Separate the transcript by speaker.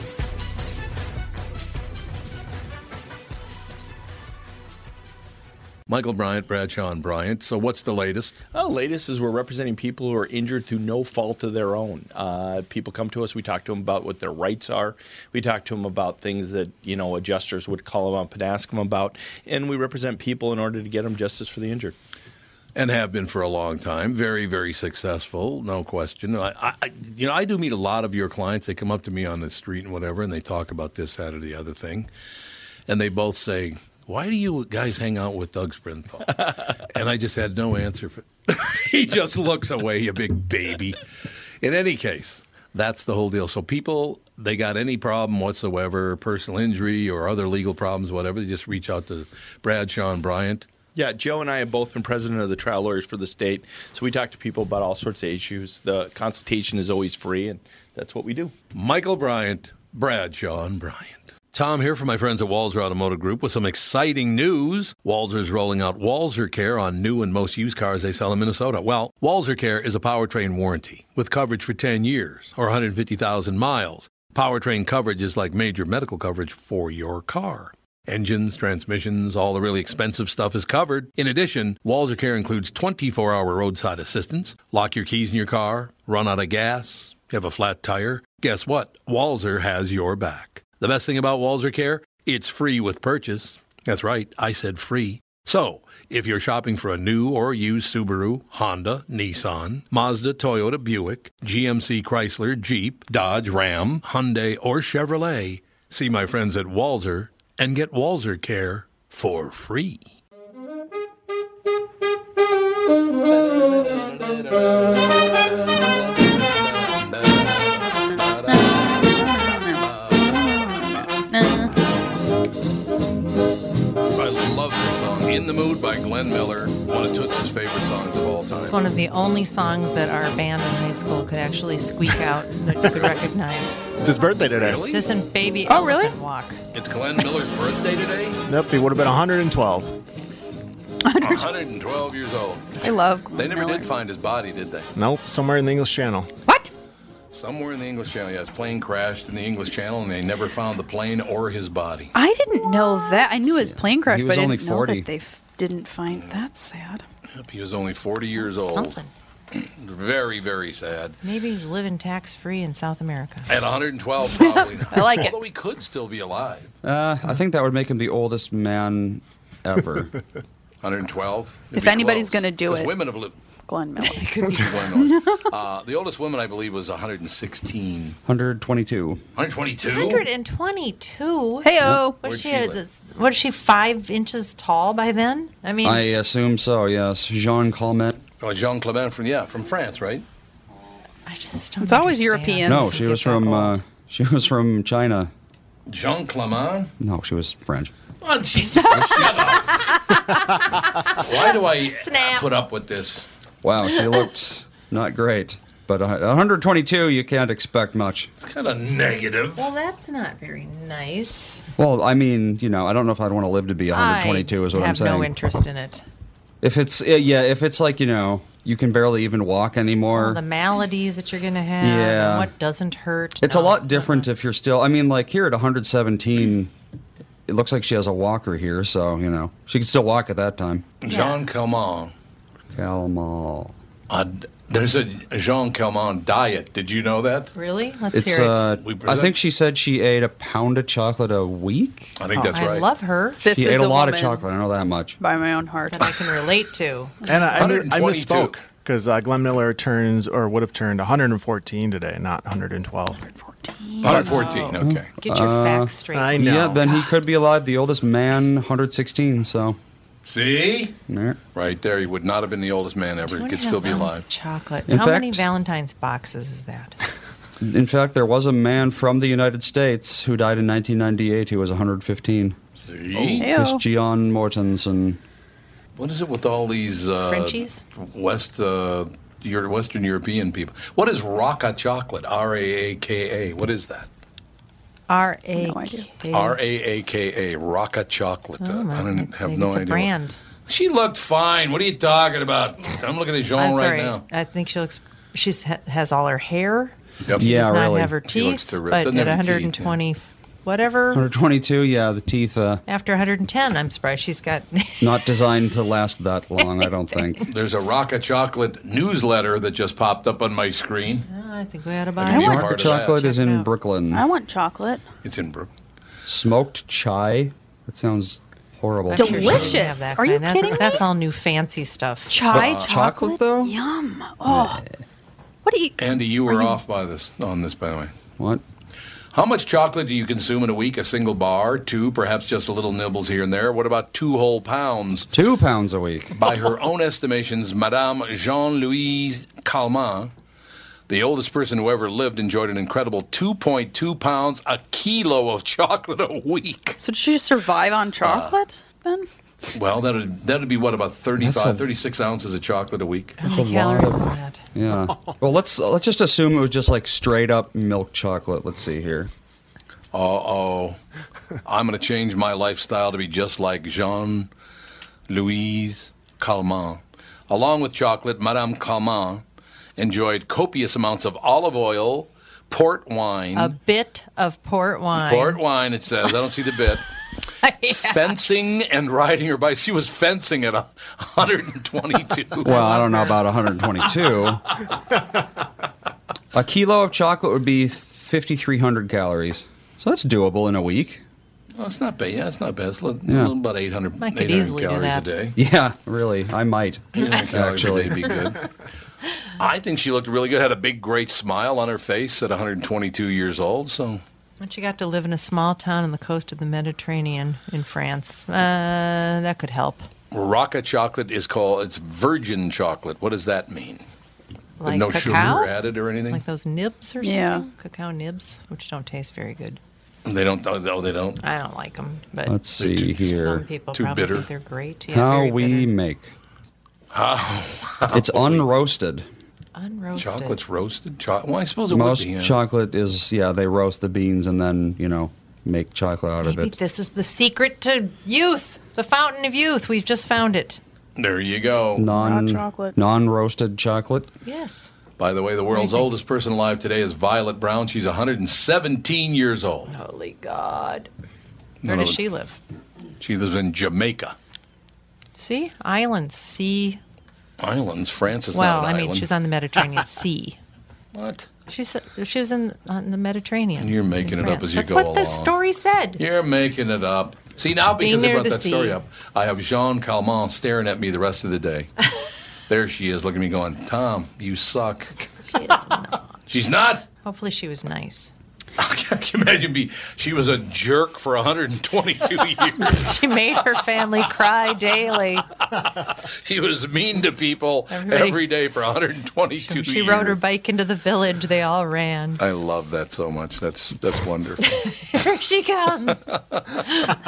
Speaker 1: Michael Bryant, Bradshaw and Bryant. So, what's the latest?
Speaker 2: Well, the latest is we're representing people who are injured through no fault of their own. Uh, people come to us. We talk to them about what their rights are. We talk to them about things that you know adjusters would call them up and ask them about, and we represent people in order to get them justice for the injured.
Speaker 1: and have been for a long time. Very, very successful, no question. I, I, you know, I do meet a lot of your clients. They come up to me on the street and whatever, and they talk about this, that, or the other thing, and they both say, "Why do you guys hang out with Doug Sprinthal?" and I just had no answer for. he just looks away, you big baby. In any case, that's the whole deal. So people, they got any problem whatsoever, personal injury or other legal problems, whatever, they just reach out to Bradshaw and Bryant.
Speaker 2: Yeah, Joe and I have both been president of the trial lawyers for the state, so we talk to people about all sorts of issues. The consultation is always free, and that's what we do.
Speaker 1: Michael Bryant, Bradshaw and Bryant. Tom here from my friends at Walzer Automotive Group with some exciting news. Walzer's rolling out Walzer Care on new and most used cars they sell in Minnesota. Well, Walzer Care is a powertrain warranty with coverage for 10 years or 150,000 miles. Powertrain coverage is like major medical coverage for your car. Engines, transmissions, all the really expensive stuff is covered. In addition, Walzer Care includes 24 hour roadside assistance. Lock your keys in your car, run out of gas, you have a flat tire. Guess what? Walzer has your back. The best thing about Walzer Care? It's free with purchase. That's right, I said free. So, if you're shopping for a new or used Subaru, Honda, Nissan, Mazda, Toyota, Buick, GMC, Chrysler, Jeep, Dodge, Ram, Hyundai, or Chevrolet, see my friends at Walzer and get Walzer Care for free. I love this song. In the Mood by Glenn Miller, one of Tootsie's favorite songs of all
Speaker 3: It's
Speaker 1: time.
Speaker 3: one of the only songs that our band in high school could actually squeak out that you could recognize.
Speaker 4: It's his birthday today.
Speaker 1: Really?
Speaker 3: This and Baby
Speaker 5: Oh, really?
Speaker 3: Elephant Walk.
Speaker 1: It's Glenn Miller's birthday today?
Speaker 4: Nope, he would have been 112.
Speaker 1: 112 years old.
Speaker 5: I love.
Speaker 1: They
Speaker 5: Glenn
Speaker 1: never
Speaker 5: Miller.
Speaker 1: did find his body, did they?
Speaker 4: Nope, somewhere in the English Channel.
Speaker 5: What?
Speaker 1: Somewhere in the English Channel, yes. Plane crashed in the English Channel, and they never found the plane or his body.
Speaker 5: I didn't know that. I knew his plane crash,
Speaker 6: He was
Speaker 5: but I didn't
Speaker 6: only 40.
Speaker 5: know that they f- didn't find. That's sad.
Speaker 1: Yep, he was only 40 years old.
Speaker 3: Something.
Speaker 1: Very, very sad.
Speaker 3: Maybe he's living tax free in South America.
Speaker 1: At 112, probably.
Speaker 5: I like it.
Speaker 1: Although he could still be alive.
Speaker 6: Uh, I think that would make him the oldest man ever.
Speaker 1: 112. It'd
Speaker 5: If
Speaker 1: be close.
Speaker 5: anybody's gonna do
Speaker 1: 'Cause
Speaker 5: it.
Speaker 1: women have lived.
Speaker 5: Glenn Miller.
Speaker 1: Glenn Miller. uh, the oldest woman, I believe, was 116.
Speaker 6: 122.
Speaker 1: 122?
Speaker 3: 122.
Speaker 5: Heyo.
Speaker 1: Where'd
Speaker 3: Was she,
Speaker 1: she
Speaker 3: a-
Speaker 1: live?
Speaker 3: this- was she five inches tall by then? I mean,
Speaker 6: I assume so, yes. Jean Calment.
Speaker 1: Oh, Jean Clement from, yeah, from France, right?
Speaker 3: I just don't.
Speaker 5: It's always
Speaker 3: understand.
Speaker 5: Europeans.
Speaker 6: No, she was from uh, she was from China.
Speaker 1: Jean Clement?
Speaker 6: No, she was French.
Speaker 1: Oh, gee, shut up. Why do I
Speaker 3: Snap.
Speaker 1: put up with this?
Speaker 6: Wow, she looked not great. But uh, 122, you can't expect much.
Speaker 1: It's kind of negative.
Speaker 3: Well, that's not very nice.
Speaker 6: Well, I mean, you know, I don't know if I'd want to live to be 122.
Speaker 3: I
Speaker 6: is what
Speaker 3: have
Speaker 6: I'm saying.
Speaker 3: no interest in it.
Speaker 6: If it's uh, yeah, if it's like you know, you can barely even walk anymore.
Speaker 3: All the maladies that you're going to have,
Speaker 6: Yeah.
Speaker 3: and what doesn't hurt.
Speaker 6: It's a
Speaker 3: No.
Speaker 6: lot different if you're still. I mean, like here at 117, it looks like she has a walker here, so you know she can still walk at that time.
Speaker 1: Jean Calment.
Speaker 6: Calmal.
Speaker 1: Uh, there's a Jean Calment diet. Did you know that?
Speaker 3: Really? Let's
Speaker 6: It's
Speaker 3: hear it.
Speaker 6: uh,
Speaker 1: We
Speaker 6: I
Speaker 1: present-
Speaker 6: think she said she ate a pound of chocolate a week.
Speaker 5: Oh,
Speaker 1: I think that's
Speaker 3: Oh, I
Speaker 1: right.
Speaker 3: love her.
Speaker 5: This
Speaker 6: She
Speaker 5: is
Speaker 6: ate a, lot of
Speaker 5: woman
Speaker 6: chocolate. I know that much.
Speaker 5: By my own heart.
Speaker 3: that I can relate to.
Speaker 4: And I, I, knew- I
Speaker 1: 122.
Speaker 4: misspoke because uh, Glenn Miller turns or would have turned 114 today, not 112.
Speaker 1: 114. Okay.
Speaker 3: Get your facts straight.
Speaker 4: I know.
Speaker 6: Uh, Yeah, then he could be alive. The oldest man, 116. So,
Speaker 1: See,
Speaker 6: yeah.
Speaker 1: right there, he would not have been the oldest man ever. He
Speaker 3: Two and
Speaker 1: could
Speaker 3: a
Speaker 1: still
Speaker 3: half
Speaker 1: be
Speaker 3: pounds
Speaker 1: alive.
Speaker 3: of Chocolate.
Speaker 6: In
Speaker 3: How many
Speaker 6: fact-
Speaker 3: Valentine's boxes is that?
Speaker 6: in fact, there was a man from the United States who died in 1998 who was 115.
Speaker 1: See,
Speaker 5: Heyo.
Speaker 6: It's Gian Mortensen.
Speaker 1: What is it with all these uh,
Speaker 3: Frenchies?
Speaker 1: West uh, your Western European people? What is Raka chocolate? R A A K A. What is that?
Speaker 3: R A
Speaker 5: No idea.
Speaker 3: K.
Speaker 1: R A A K A. Raka chocolate.
Speaker 3: Oh,
Speaker 1: Uh,
Speaker 3: my
Speaker 1: I don't
Speaker 3: goodness,
Speaker 1: have
Speaker 3: maybe
Speaker 1: no
Speaker 3: it's a
Speaker 1: idea. what-
Speaker 3: brand.
Speaker 1: She looked fine. What are you talking about? I'm looking at Jean
Speaker 3: I'm
Speaker 1: right
Speaker 3: sorry.
Speaker 1: now.
Speaker 3: I think she looks. She's ha- has all her hair.
Speaker 1: Yep.
Speaker 6: Yeah,
Speaker 3: Does not
Speaker 6: really.
Speaker 3: have her
Speaker 1: She looks
Speaker 3: teeth.
Speaker 1: terrific.
Speaker 3: But
Speaker 1: Doesn't
Speaker 3: at
Speaker 1: have any teeth,
Speaker 3: 120, whatever.
Speaker 6: 122. Yeah, the teeth uh,
Speaker 3: After 110, I'm surprised she's got.
Speaker 6: not designed to last that long. I don't think.
Speaker 1: There's a Raka chocolate newsletter that just popped up on my screen.
Speaker 3: I think we ought to buy
Speaker 1: I
Speaker 3: one.
Speaker 1: want-
Speaker 6: Mark
Speaker 1: part of that.
Speaker 6: chocolate is
Speaker 5: Check it
Speaker 6: in
Speaker 5: out.
Speaker 6: Brooklyn.
Speaker 3: Oh.
Speaker 5: I want chocolate.
Speaker 1: It's in Brooklyn.
Speaker 6: Smoked chai. That sounds horrible.
Speaker 3: I'm sure she doesn't
Speaker 5: Delicious.
Speaker 3: have that
Speaker 5: Are you
Speaker 3: kind. That's-
Speaker 5: kidding me?
Speaker 3: That's all new fancy stuff.
Speaker 1: Uh,
Speaker 5: Chai
Speaker 6: chocolate,
Speaker 5: chocolate?
Speaker 6: though?
Speaker 5: Yum. Oh. What do you?
Speaker 1: Andy, you were off by this on this, by the way.
Speaker 6: What?
Speaker 1: How much chocolate do you consume in a week? A single bar, two, perhaps just a little nibbles here and there. What about two whole pounds?
Speaker 6: Two pounds a week.
Speaker 1: By her own estimations, Madame Jean Louise Calment, the oldest person who ever lived, enjoyed an incredible 2.2 pounds, a kilo of chocolate a week.
Speaker 5: So did she survive
Speaker 1: Uh.
Speaker 5: on chocolate then?
Speaker 1: Well, that'd, that'd be what, about 35,
Speaker 6: That's a-
Speaker 1: 36 ounces of chocolate a week?
Speaker 3: How
Speaker 6: a
Speaker 3: many
Speaker 6: lot
Speaker 3: calories
Speaker 6: of-
Speaker 3: is that?
Speaker 6: Yeah. Well, let's let's just assume it was just like straight up milk chocolate. Let's see here.
Speaker 1: Uh oh. I'm going to change my lifestyle to be just like Jean Louise Calment. Along with chocolate, Madame Calment enjoyed copious amounts of olive oil, port wine.
Speaker 3: A bit of port wine.
Speaker 1: Mm. Port wine, it says. I don't see the bit. Fencing and riding her bike. She was fencing at a 122.
Speaker 6: Well, I don't know about 122. a kilo of chocolate would be 5,300 calories. So that's doable in a week.
Speaker 1: Well, it's not bad. Yeah, it's not bad. It's a little,
Speaker 6: Yeah.
Speaker 1: little about 800,
Speaker 3: I could
Speaker 1: 800
Speaker 3: easily do
Speaker 1: calories
Speaker 3: that.
Speaker 1: a day.
Speaker 6: Yeah, really, I might.
Speaker 1: actually
Speaker 6: Actually.
Speaker 1: be good. I think she looked really good. Had a big, great smile on her face at 122 years old. So
Speaker 3: Once you got to live in a small town on the coast of the Mediterranean in France, uh, that could help.
Speaker 1: Rocca chocolate is called it's virgin chocolate. What does that mean?
Speaker 3: Like
Speaker 1: no
Speaker 3: cacao,
Speaker 1: sugar added or anything.
Speaker 3: like those nibs or something.
Speaker 5: Yeah.
Speaker 3: Cacao nibs, which don't taste very good.
Speaker 1: they don't. Oh, they don't.
Speaker 3: I don't like them, but
Speaker 6: Let's see
Speaker 1: Too-
Speaker 3: some
Speaker 6: here.
Speaker 3: people
Speaker 1: Too
Speaker 3: probably
Speaker 1: bitter.
Speaker 3: think they're great. Yeah,
Speaker 6: How
Speaker 3: very
Speaker 6: we
Speaker 3: bitter.
Speaker 6: make. It's unroasted.
Speaker 3: unroasted
Speaker 1: Chocolate's roasted. Cho- well, I suppose it
Speaker 6: Most
Speaker 1: would be. yeah.
Speaker 6: chocolate is yeah, they roast the beans and then, you know, make chocolate out of
Speaker 3: Maybe
Speaker 6: it.
Speaker 3: this is the secret to youth, the fountain of youth. We've just found it.
Speaker 1: there you go.
Speaker 6: Non
Speaker 5: chocolate.
Speaker 6: non-roasted chocolate.
Speaker 3: Yes.
Speaker 1: By the way, the world's oldest person alive today is Violet Brown. She's 117 years old.
Speaker 3: Holy God. Where
Speaker 1: No, no,
Speaker 3: does she live?
Speaker 1: She lives in Jamaica
Speaker 3: See? Islands. Sea.
Speaker 1: Islands. France is
Speaker 3: Well,
Speaker 1: not
Speaker 3: I
Speaker 1: an
Speaker 3: mean,
Speaker 1: island.
Speaker 3: she was on the Mediterranean Sea.
Speaker 1: what?
Speaker 3: She said she was in on the Mediterranean.
Speaker 1: You're making
Speaker 3: in
Speaker 1: it up
Speaker 3: France.
Speaker 1: as you
Speaker 3: That's
Speaker 1: go
Speaker 3: what the
Speaker 1: along.
Speaker 3: story said.
Speaker 1: You're making it up. See, now
Speaker 3: Being
Speaker 1: because they
Speaker 3: near
Speaker 1: brought
Speaker 3: the
Speaker 1: that story
Speaker 3: sea.
Speaker 1: up, I have Jean Calment staring at me the rest of the day. there she is looking at me going, Tom, you suck.
Speaker 3: She is not.
Speaker 1: She's not.
Speaker 3: Hopefully, she was nice.
Speaker 1: I can imagine be she was a jerk for 122 years.
Speaker 3: She made her family cry daily.
Speaker 1: She was mean to people
Speaker 3: Everybody-
Speaker 1: every day for 122
Speaker 3: She
Speaker 1: years.
Speaker 3: rode her bike into the village. They all ran.
Speaker 1: I love that so much. That's that's wonderful.
Speaker 3: Here she comes.
Speaker 5: Well,